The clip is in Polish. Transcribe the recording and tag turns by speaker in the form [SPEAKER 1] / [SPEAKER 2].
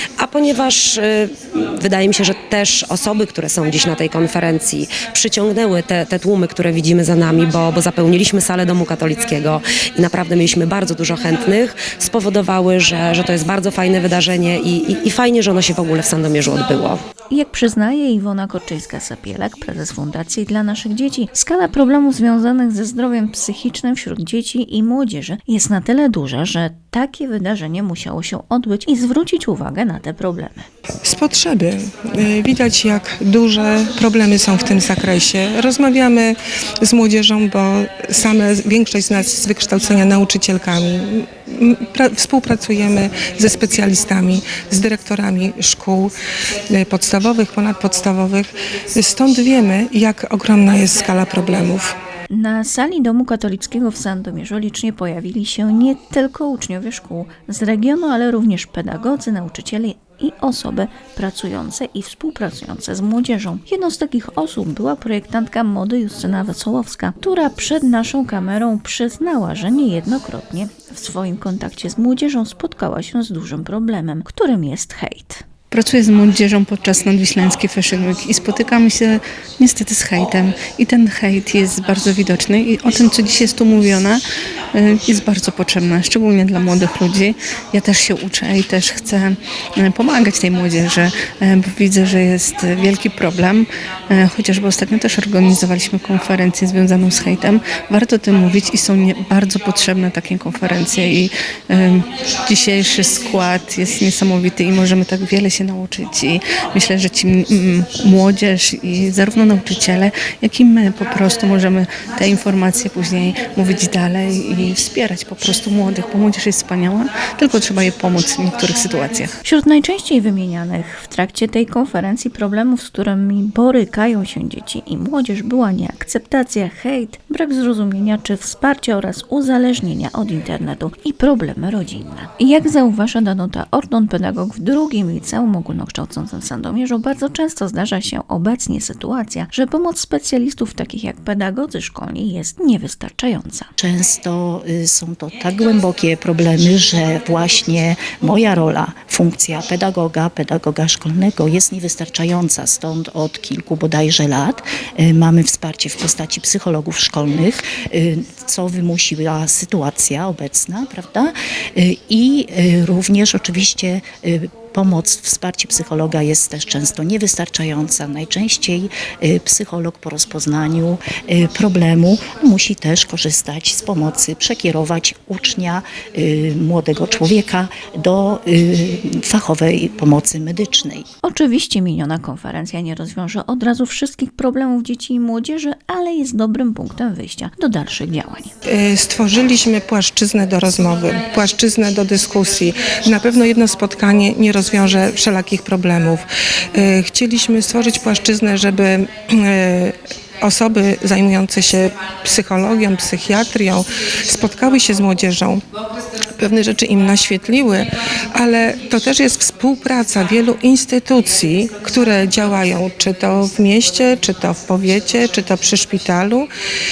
[SPEAKER 1] a ponieważ e, wydaje mi się, że też osoby, które są dziś na tej konferencji przyciągnęły te, te tłumy, które widzimy za nami, bo, bo zapełniliśmy salę domu katolickiego i naprawdę mieliśmy bardzo dużo chętnych, spowodowały, że, że to jest bardzo fajne wydarzenie i, i, i fajnie, że ono się w ogóle w Sandomierzu odbyło.
[SPEAKER 2] Jak przyznaje Iwona Korczyńska-Sapielak, prezes Fundacji dla naszych dzieci, skala problemów związanych ze zdrowiem psychicznym wśród dzieci i młodzieży jest na tyle duża, że takie wydarzenie musiało się odbyć i zwrócić uwagę na te problemy.
[SPEAKER 3] Z potrzeby. Y, Widać, jak duże problemy są w tym zakresie. Rozmawiamy z młodzieżą, bo same większość z nas z wykształcenia nauczycielkami. Współpracujemy ze specjalistami, z dyrektorami szkół y, podstawowych, ponadpodstawowych. Stąd wiemy, jak ogromna jest skala problemów.
[SPEAKER 2] Na sali Domu Katolickiego w Sandomierzu licznie pojawili się nie tylko uczniowie szkół z regionu, ale również pedagodzy, nauczyciele i osoby pracujące i współpracujące z młodzieżą. Jedną z takich osób była projektantka mody Justyna Wesołowska, która przed naszą kamerą przyznała, że niejednokrotnie w swoim kontakcie z młodzieżą spotkała się z dużym problemem, którym jest hejt.
[SPEAKER 4] Pracuję z młodzieżą podczas Nadwiślańskiej Fashion Week i spotykamy się niestety z hejtem. I ten hejt jest bardzo widoczny i o tym, co dzisiaj jest tu mówione, jest bardzo potrzebne, szczególnie dla młodych ludzi. Ja też się uczę i też chcę y, pomagać tej młodzieży, y, bo widzę, że jest wielki problem. Y, Chociażby ostatnio też organizowaliśmy konferencję związaną z hejtem. Warto o tym mówić i są bardzo potrzebne takie konferencje i y, dzisiejszy skład jest niesamowity i możemy tak wiele się nauczyć i myślę, że ci młodzież i zarówno nauczyciele, jak i my po prostu możemy te informacje później mówić dalej i wspierać po prostu młodych, bo młodzież jest wspaniała, tylko trzeba jej pomóc w niektórych sytuacjach.
[SPEAKER 2] Wśród najczęściej wymienianych w trakcie tej konferencji problemów, z którymi borykają się dzieci i młodzież, była nieakceptacja, hejt, brak zrozumienia czy wsparcia oraz uzależnienia od internetu i problemy rodzinne. I Jak zauważa Danuta Orton, pedagog w drugim liceum ogólnokształcącym w Sandomierzu, bardzo często zdarza się obecnie sytuacja, że pomoc specjalistów takich jak pedagodzy szkolni jest niewystarczająca.
[SPEAKER 5] Często y, są to tak głębokie problemy, że właśnie moja rola, funkcja pedagoga, pedagoga szkolnego jest niewystarczająca. Stąd od kilku bodajże lat y, mamy wsparcie w postaci psychologów szkolnych, y, co wymusiła sytuacja obecna, prawda? I również oczywiście Pomoc, wsparcie psychologa jest też często niewystarczająca. Najczęściej y, psycholog po rozpoznaniu y, problemu musi też korzystać z pomocy, przekierować ucznia, y, młodego człowieka do fachowej pomocy medycznej.
[SPEAKER 2] Oczywiście miniona konferencja nie rozwiąże od razu wszystkich problemów dzieci i młodzieży, ale jest dobrym punktem wyjścia do dalszych działań.
[SPEAKER 3] Stworzyliśmy płaszczyznę do rozmowy, płaszczyznę do dyskusji. Na pewno jedno spotkanie nie rozwiąże wszelakich problemów. Y, Chcieliśmy stworzyć płaszczyznę, żeby y, osoby zajmujące się psychologią, psychiatrią spotkały się z młodzieżą, pewne rzeczy im naświetliły, ale to też jest współpraca wielu instytucji, które działają, czy to w mieście, czy to w powiecie, czy to przy szpitalu,